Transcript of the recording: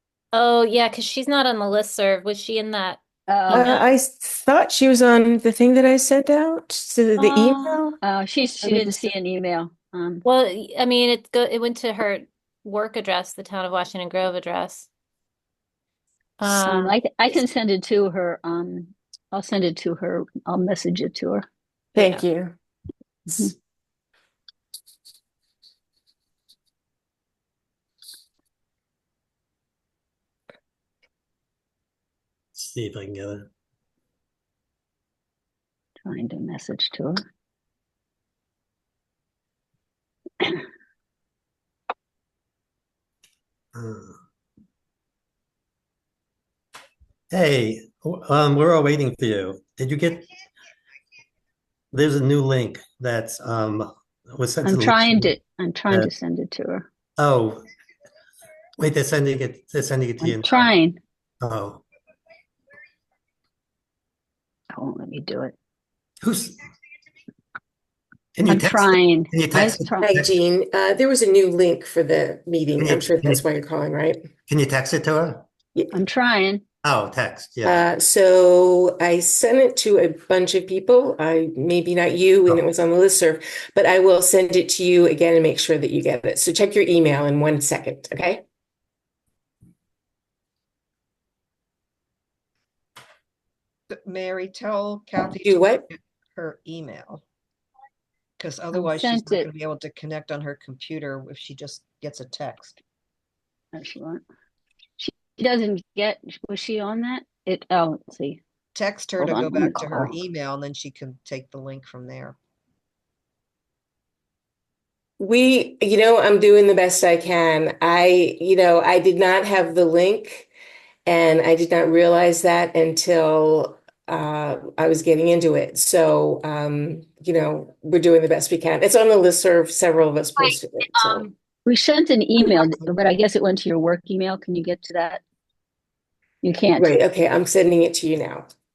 Oh, yeah, because she's not on the listserv. Was she in that? Uh, Uh, I s- thought she was on the thing that I sent out, so the, the Uh, email. uh, she she Okay, didn't just- see an email. Um, Well, y- I mean, it go it went to her work address, the town of Washington Grove address. um, Um, I I can send it to her. Um, I'll send it to her. I'll message it to her. Thank you. Mhm. See if I can get it. Trying to message to her. Uh. Hey, w- um, we're all waiting for you. Did you get? There's a new link that's, um, was sent to I'm the. trying to I'm trying Yeah. to send it to her. Oh. Wait, they're sending it, they're sending it to you. I'm now. trying. Oh, I won't let me do it. who's? Can you I'm text? them? trying. Can you I text, was them? trying. Hi, Jean. Uh, there was a new link for the meeting. I'm sure Yeah. that's why you're calling, right? can you text it to her? I'm trying. Oh, text, yeah. Uh, so I sent it to a bunch of people. I maybe not you, and it was on the listserv, but I will send it to you again and make sure that you get it. So check your email in one second, okay? But Mary, tell Kathy. Do to what? get Her email. Because otherwise she's not sent going to it. be able to connect on her computer if she just gets a text. No, she won't. She doesn't get, was she on that? It, oh, let's see. text her Hold to on, go let me back to her call. email and then she can take the link from there. We, you know, I'm doing the best I can. I, you know, I did not have the link and I did not realize that until uh, I was getting into it. So, um, you know, we're doing the best we can. It's on the listserv. Several of us posted it. So, um, We sent an email, but I guess it went to your work email. Can you get to that? You can't, right. Okay. I'm sending it to you now.